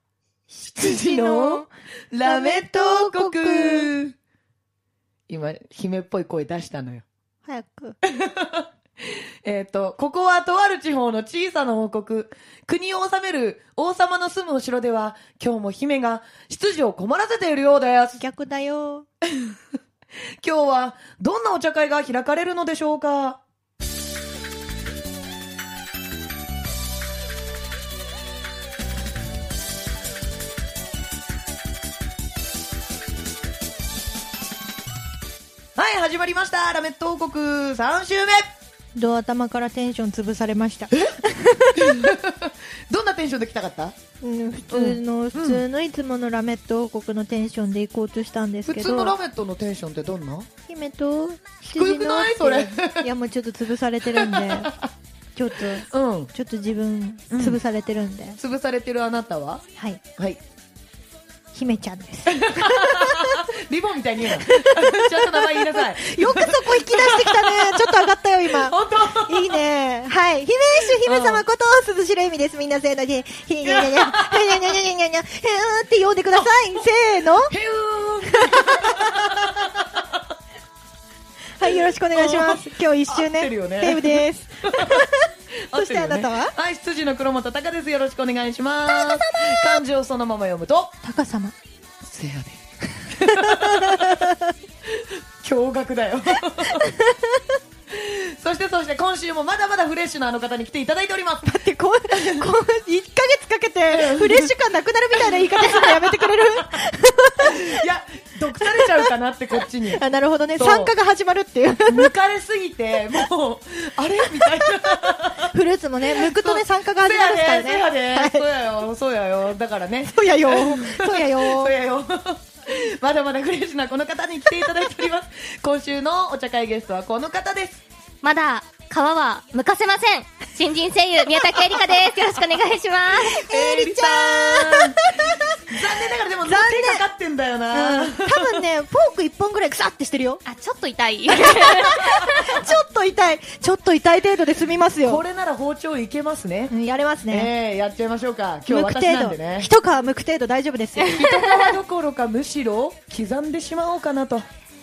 羊のラメット王国今、姫っぽい声出したのよ。早く。えっ、と、ここはとある地方の小さな王国。国を治める王様の住むお城では、今日も姫が執事を困らせているようです。逆だよ。今日はどんなお茶会が開かれるのでしょうかはい、始まりました。ラメット王国3週目。ドア頭からテンション潰されました。どんなテンションで来たかったうん普通の、普通のいつものラメット王国のテンションで行こうとしたんです普け通のラど、メットのテンションってどんな姫と低くないそれ羊のいやもうちょっと潰されてるんで、ちょっと、うん。ちょっと自分潰されてるんで、潰されてるあなたははい、はい。姫ちゃんです。リボンみたいに言うな。 ちゃんと名前言いなさい。よくそこ引き出してきたね。ちょっと上がったよ、今。本当いいね。はい。姫主姫様こと、涼しい意味です。みんなせーのに、ひにゃにゃにゃ、にゃにゃにゃにゃにゃにゃ、へーって呼んでください。せーの。 へうーんはい、よろしくお願い します。今日一周合ってね。るよねセーブです。合そっしてるてあよなねたははい、羊の黒本鷹です。よろしくお願いします。漢字をそのまま読むと、タカ様。せやで。 驚愕だよ。 そしてそして今週もまだまだフレッシュなあの方に来ていただいており ます。だってこう、こう、1ヶ月かけて、フレッシュ感なくなるみたいな言い方するのやめてくれ るいや、毒されちゃうかなってこっち に。あ、なるほどね。そう参加が始まるっていう。抜かれすぎて、もう、あれみ たいな。フルーツもね、剥くとね、参加が始まるからね。そうやねはい。そうやよ、そうやよ。だからね。そうやよ。 そうやよそう。やよ。 まだまだフレッシュなこの方に来ていただいております。今週のお茶会ゲストはこの方です。まだ皮はむかせません。新人声優、宮崎えりかです。よろしくお願いします。エリちゃん残念ながらでも手かかってんだよな。多分ね、フォーク一本ぐらいグサってしてるよ。あ、ちょっと痛い。ちょっと痛い。ちょっと痛い程度で済みますこよ。れなら包丁いけますねう。ん、やれますね。ええ、やっちゃいましょうか。今剥日く私なん程で度。ね。一皮剥く程度大丈夫ですよ。一皮どころかむしろ刻んでしまおうかなと。